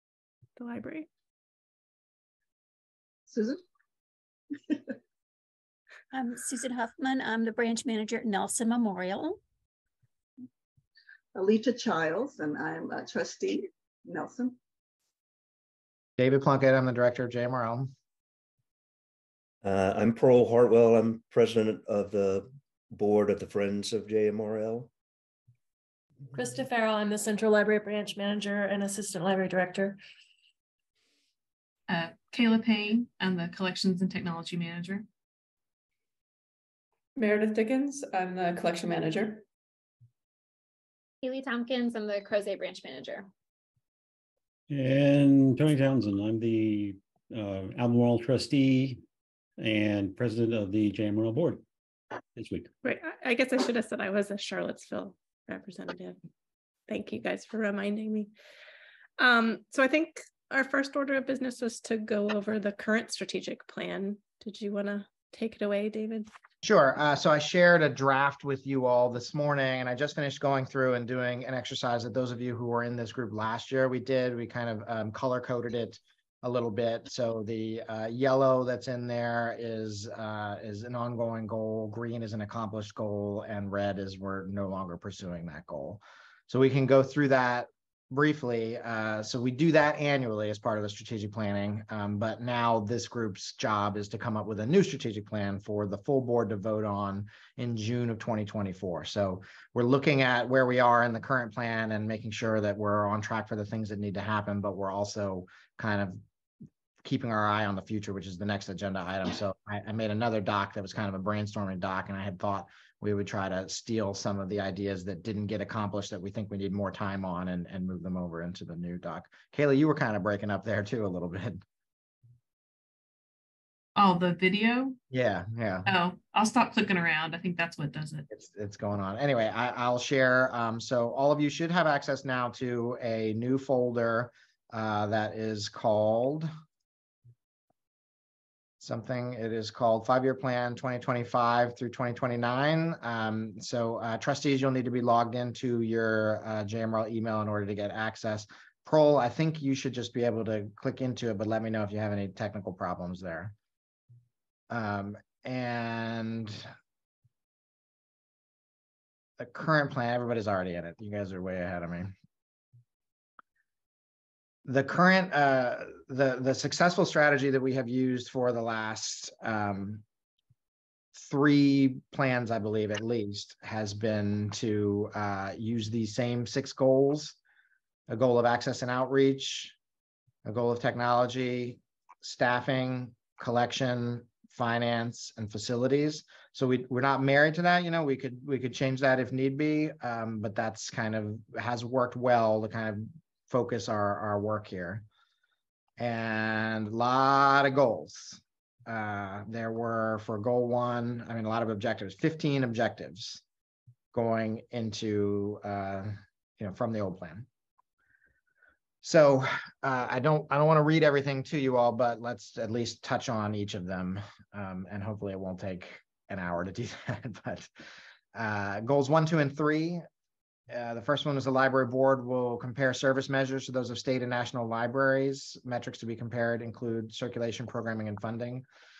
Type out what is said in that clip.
at the library. Susan? I'm Susan Huffman. I'm the branch manager at Nelson Memorial. Alita Childs, and I'm a trustee, Nelson. David Plunkett, I'm the director of JMRL. Uh, I'm Pearl Hartwell. I'm president of the board of the Friends of JMRL. Krista Farrell, I'm the Central Library Branch Manager and Assistant Library Director. Uh, Kayla Payne, I'm the Collections and Technology Manager. Meredith Dickens, I'm the Collection Manager. Haley Tompkins, I'm the Crozet Branch Manager. And Tony Townsend, I'm the uh, Albemarle trustee and president of the JMRL board this week. Right, I I guess I should have said I was a Charlottesville representative. Thank you guys for reminding me. Um, so I think our first order of business was to go over the current strategic plan. Did you want to take it away, David? Sure. Uh, so I shared a draft with you all this morning, and I just finished going through and doing an exercise that those of you who were in this group last year, we did. We kind of um, color coded it a little bit. So the uh, yellow that's in there is uh, is an ongoing goal. Green is an accomplished goal, and red is we're no longer pursuing that goal. So we can go through that briefly. Uh, so we do that annually as part of the strategic planning. Um, but now this group's job is to come up with a new strategic plan for the full board to vote on in June of 2024. So we're looking at where we are in the current plan and making sure that we're on track for the things that need to happen, but we're also kind of keeping our eye on the future, which is the next agenda item. So I, I made another doc that was kind of a brainstorming doc, and I had thought we would try to steal some of the ideas that didn't get accomplished that we think we need more time on and, and move them over into the new doc. Kayla, you were kind of breaking up there too a little bit. Oh, the video? Yeah, yeah. Oh, I'll stop clicking around. I think that's what does it. It's it's going on. Anyway, I, I'll share. Um, so all of you should have access now to a new folder uh, that is called something. It is called Five-Year Plan 2025 through 2029. Um, so uh, trustees, you'll need to be logged into your uh, JMRL email in order to get access. Pearl, I think you should just be able to click into it, but let me know if you have any technical problems there. Um, and the current plan, everybody's already in it. You guys are way ahead of me the current uh, the the successful strategy that we have used for the last um, three plans, I believe at least, has been to uh, use these same six goals: a goal of access and outreach, a goal of technology, staffing, collection, finance, and facilities. So we we're not married to that. You know, we could we could change that if need be, um, but that's kind of has worked well to kind of focus our, our work here. And a lot of goals. Uh, there were for goal one, I mean, a lot of objectives, 15 objectives going into, uh, you know, from the old plan. So uh, I don't I don't want to read everything to you all, but let's at least touch on each of them, um, and hopefully it won't take an hour to do that. but uh, goals one, two, and three uh, the first one is the library board will compare service measures to those of state and national libraries. Metrics to be compared include circulation, programming, and funding.